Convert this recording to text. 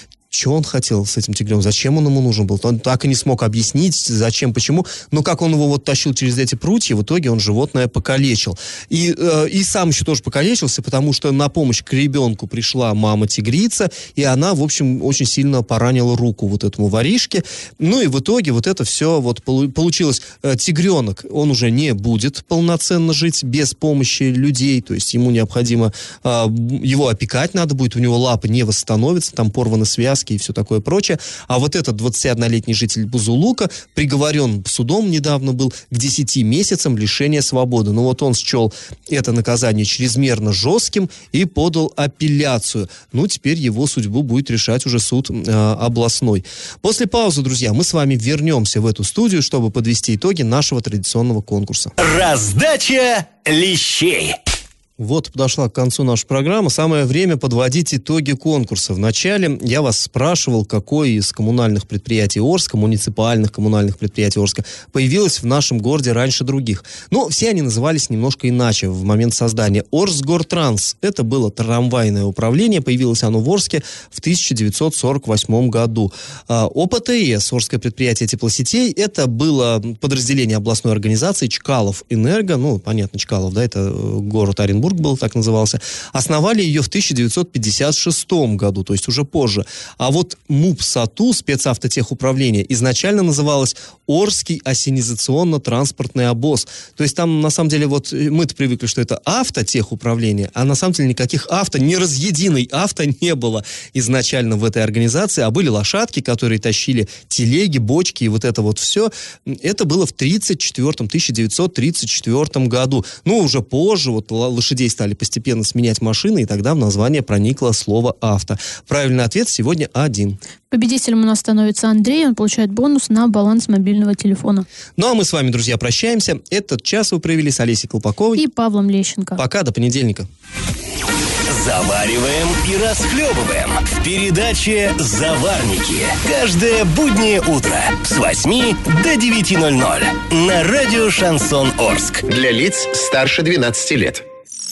Что он хотел с этим тигрем? Зачем он ему нужен был? Он так и не смог объяснить, зачем, почему. Но как он его вот тащил через эти прутья, в итоге он животное покалечил. И, э, и сам еще тоже покалечился, потому что на помощь к ребенку пришла мама-тигрица, и она, в общем, очень сильно поранила руку вот этому воришке. Ну и в итоге вот это все вот полу- получилось. Э, тигренок, он уже не будет полноценно жить без помощи людей, то есть ему необходимо э, его опекать надо будет, у него лапы не восстановятся, там порваны связки и все такое прочее. А вот этот 21-летний житель Бузулука приговорен судом недавно был к 10 месяцам лишения свободы. Ну вот он счел это наказание чрезмерно жестким и подал апелляцию. Ну, теперь его судьбу будет решать уже суд э, областной. После паузы, друзья, мы с вами вернемся в эту студию, чтобы подвести итоги нашего традиционного конкурса. Раздача лещей. Вот подошла к концу наша программа. Самое время подводить итоги конкурса. Вначале я вас спрашивал, какое из коммунальных предприятий Орска, муниципальных коммунальных предприятий Орска, появилось в нашем городе раньше других. Но все они назывались немножко иначе в момент создания. Орсгортранс. Это было трамвайное управление. Появилось оно в Орске в 1948 году. А, ОПТС, Орское предприятие теплосетей, это было подразделение областной организации Чкалов Энерго. Ну, понятно, Чкалов, да, это э, город Оренбург был, так назывался. Основали ее в 1956 году, то есть уже позже. А вот МУП САТУ, спецавтотехуправление, изначально называлось Орский осенизационно-транспортный обоз. То есть там, на самом деле, вот э, мы-то привыкли, что это автотехуправление, а на самом деле никаких авто, ни разъединой авто не было изначально в этой организации, а были лошадки, которые тащили телеги, бочки и вот это вот все. Это было в 34 1934 году. Ну, уже позже вот л- лошадей стали постепенно сменять машины, и тогда в название проникло слово «авто». Правильный ответ сегодня один. Победителем у нас становится Андрей, он получает бонус на баланс мобильного телефона. Ну, а мы с вами, друзья, прощаемся. Этот час вы провели с Олесей Колпаковой. И Павлом Лещенко. Пока, до понедельника. Завариваем и расхлебываем в передаче «Заварники». Каждое буднее утро с 8 до 9.00 на радио «Шансон Орск». Для лиц старше 12 лет.